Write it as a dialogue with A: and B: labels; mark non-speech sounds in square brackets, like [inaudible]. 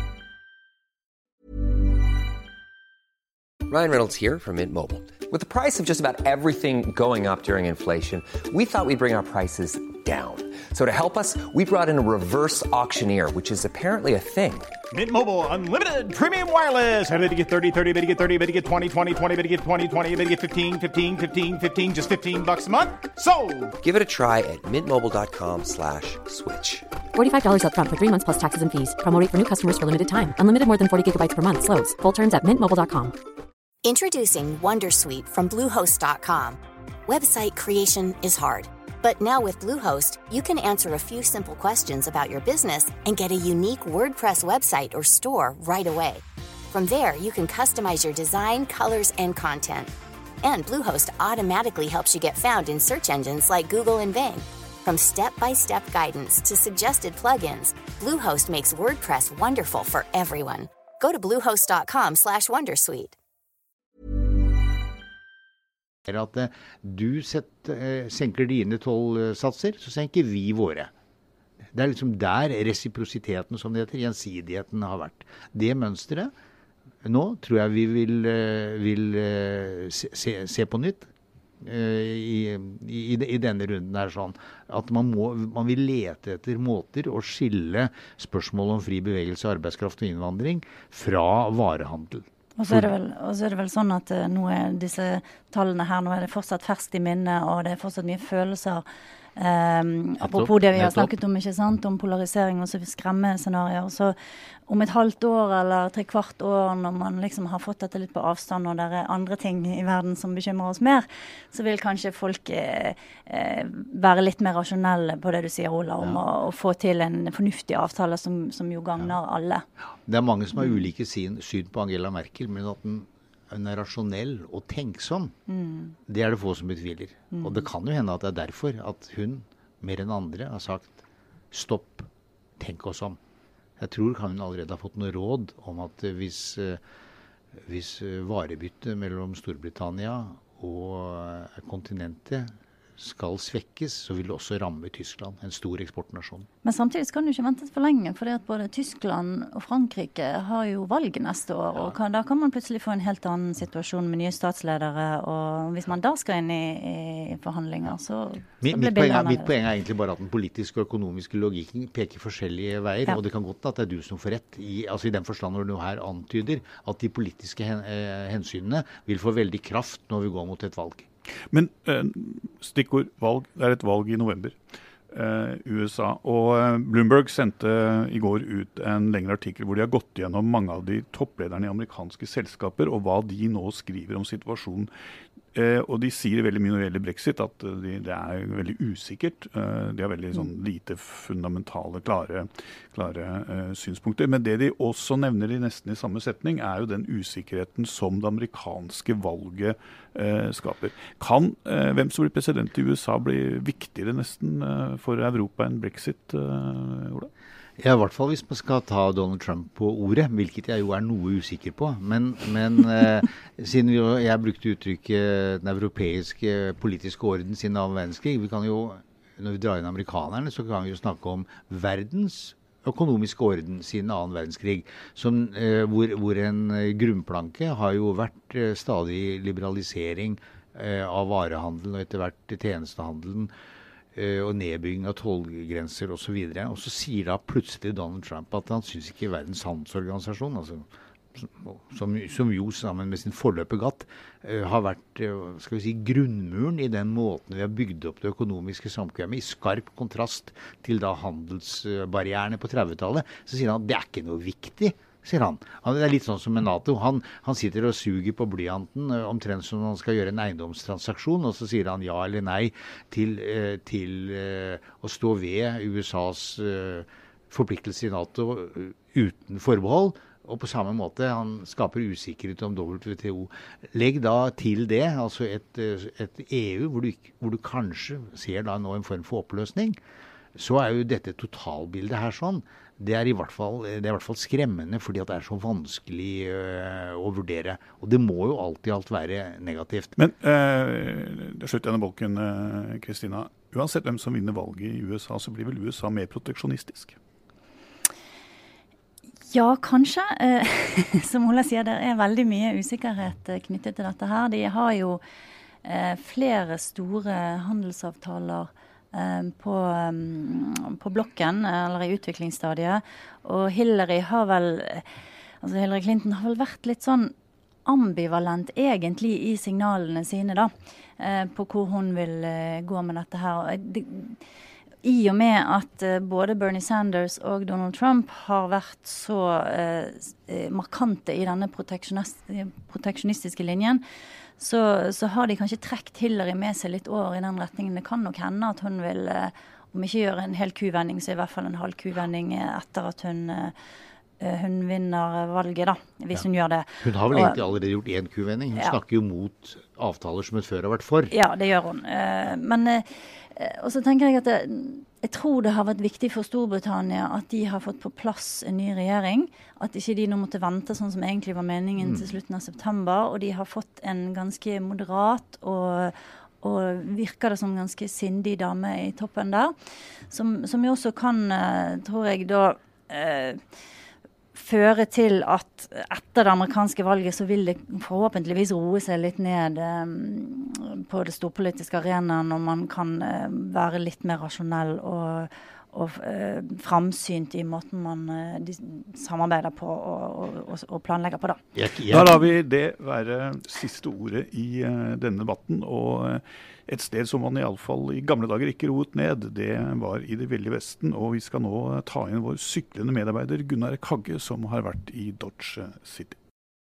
A: Ryan Reynolds here from Mint Mobile. With the price of just about everything going up during inflation, we thought we'd bring our prices down. So to help us, we brought in a reverse auctioneer, which is apparently a thing.
B: Mint Mobile unlimited premium wireless. Ready to get 30, 30, bit to get 30, bit to get 20, 20, 20, bit to get 20, 20, bit to get 15, 15, 15, 15 just 15 bucks a month. So,
A: Give it a try at mintmobile.com/switch. slash
C: $45 up front for 3 months plus taxes and fees. Promo for new customers for limited time. Unlimited more than 40 gigabytes per month slows. Full terms at mintmobile.com.
D: Introducing Wondersuite from bluehost.com. Website creation is hard. But now with Bluehost, you can answer a few simple questions about your business and get a unique WordPress website or store right away. From there, you can customize your design, colors, and content. And Bluehost automatically helps you get found in search engines like Google and Bing. From step-by-step guidance to suggested plugins, Bluehost makes WordPress wonderful for everyone. Go to bluehost.com/wondersuite.
E: at eh, du setter, eh, senker dine tollsatser, så senker vi våre. Det er liksom der resiprositeten, som det heter, gjensidigheten, har vært. Det mønsteret nå tror jeg vi vil, eh, vil se, se, på nytt. I, i, i, denne runden her sånn at man, må, man vil lete etter måter å skille spørsmålet om fri bevegelse av arbeidskraft og innvandring fra varehandel.
F: Og så, og så er det vel, sånn at uh, nå er disse tallene her nå er det fortsatt ferskt i minnet, og det er fortsatt mye følelser. Um, apropos det vi har snakket om, ikke sant, om polarisering og skremmescenarioer. Så om et halvt år eller tre kvart år, når man liksom har fått dette litt på avstand, og det er andre ting i verden som bekymrer oss mer, så vil kanskje folk eh, eh, være litt mer rasjonelle på det du sier, Ola, om ja. å, å, få til en fornuftig avtale som, som jo gagner ja. alle.
E: Det er mange som har ulike syn, syn på Angela Merkel, men at den hun er rasjonell og tenksom, mm. det er det få som betviler. Mm. Og det kan jo hende at det er derfor at hun mer enn andre har sagt stopp, tenk oss om. Jeg tror hun allerede har fått noe råd om at hvis, hvis varebyttet mellom Storbritannia og kontinentet skal svekkes, så vil det også ramme Tyskland, en stor eksportnasjon.
F: Men samtidig kan du ikke vente for lenge, for både Tyskland og Frankrike har jo valg neste år. og kan, Da kan man plutselig få en helt annen situasjon med nye statsledere. og Hvis man da skal inn i, i forhandlinger, så, så
E: mitt, blir bildet annerledes. Mitt poeng er egentlig bare at den politiske og økonomiske logikken peker forskjellige veier. Ja. Og det kan godt at det er du som får rett, i, altså i den forstand når du her antyder at de politiske hen, eh, hensynene vil få veldig kraft når vi går mot et valg.
G: Men eh, stikkord valg. Det er et valg i november. Uh, USA. Og uh, Bloomberg sendte i går ut en lengre artikkel hvor de har gått gjennom mange av de topplederne i amerikanske selskaper, og hva de nå skriver om situasjonen Eh, og de sier veldig mye når det gjelder brexit, at eh, de, det er veldig usikkert. Eh, de har veldig sånn, mm. lite fundamentale, klare, klare eh, synspunkter. Men det de også nevner i nesten i samme setning, er jo den usikkerheten som det amerikanske valget eh, skaper. Kan eh, hvem som blir president i USA bli viktigere nesten for Europa enn brexit, Ola?
E: Ja, I hvert fall hvis man skal ta Donald Trump på ordet, hvilket jeg jo er noe usikker på. Men, men [laughs] eh, siden vi, jeg brukte uttrykket 'den europeiske politiske orden' siden annen verdenskrig vi kan jo, Når vi drar inn amerikanerne, så kan vi jo snakke om verdens økonomiske orden siden annen verdenskrig. Som, eh, hvor, hvor, en grunnplanke har jo vært eh, stadig liberalisering eh, av varehandelen og etter hvert tjenestehandelen. Eh, og nedbygging av tollgrenser osv. Og, så og så sier da plutselig Donald Trump at han syns ikke Verdens handelsorganisasjon, altså, som, som, jo sammen med sin forløper GATT uh, har vært uh, skal vi si, grunnmuren i den måten vi har bygd opp det økonomiske samkvemmet, i skarp kontrast til da handelsbarrierene på 30-tallet, så sier han at det er ikke noe viktig sier han. han. Det er litt sånn som med Nato. Han, han sitter og suger på blyanten uh, omtrent som når han skal gjøre en eiendomstransaksjon, og så sier han ja eller nei til, uh, til uh, å stå ved USAs forpliktelse i Nato uten forbehold. Og på samme måte, han skaper usikkerhet om WTO. Legg da til det altså et, et EU hvor du, hvor du, kanskje ser da nå en form for oppløsning. Så er jo dette totalbildet her sånn det er i hvert fall, det er i hvert fall skremmende fordi at det er så vanskelig øh, å vurdere. Og det må jo alltid alt være negativt.
G: Men øh, det er slutt denne bolken, øh, Kristina. Uansett hvem som vinner valget i USA, så blir vel USA mer proteksjonistisk?
F: Ja, kanskje. Eh, [laughs] som Ola sier, det er veldig mye usikkerhet eh, knyttet til dette her. De har jo eh, flere store handelsavtaler Eh, på, mm, på, blokken, eller i utviklingsstadiet. Og Hillary har vel altså Hillary Clinton har vel vært litt sånn ambivalent egentlig i signalene sine, da. Eh, på hvor hun vil eh, gå med dette her. I og med at både Bernie Sanders og Donald Trump har vært så markante i denne proteksjonistiske linjen, så, så, har de kanskje trukket Hillary med seg litt over i den retningen. Det kan nok hende at hun vil, eh, om ikke gjøre en hel kuvending, så i hvert fall en halv kuvending etter at hun eh, hun vinner valget, da, hvis ja. hun gjør det.
E: Hun har vel egentlig allerede gjort én kuvending. Hun ja. snakker jo mot avtaler som hun før har vært for.
F: Ja, det gjør hun. Eh, men og så tenker jeg at det, jeg tror det har vært viktig for Storbritannia at de har fått på plass en ny regjering. At ikke de nå måtte vente sånn som egentlig var meningen mm. til slutten av september. Og de har fått en ganske moderat og, og virker det som ganske sindig dame i toppen der. Som, som jo også kan, eh, tror jeg, da eh, føre til at etter det amerikanske valget så vil det forhåpentligvis roe seg litt ned eh, på det storpolitiske arenaen, og man kan eh, være litt mer rasjonell og, og eh, framsynt i måten man uh, samarbeider på og, og, og, planlegger på. Da.
G: Da lar vi det være siste ordet i denne debatten. og et sted som man iallfall i gamle dager ikke roet ned, det var i det ville Vesten. Og vi skal nå ta inn vår syklende medarbeider Gunnar Kagge, som har vært i Dodge City.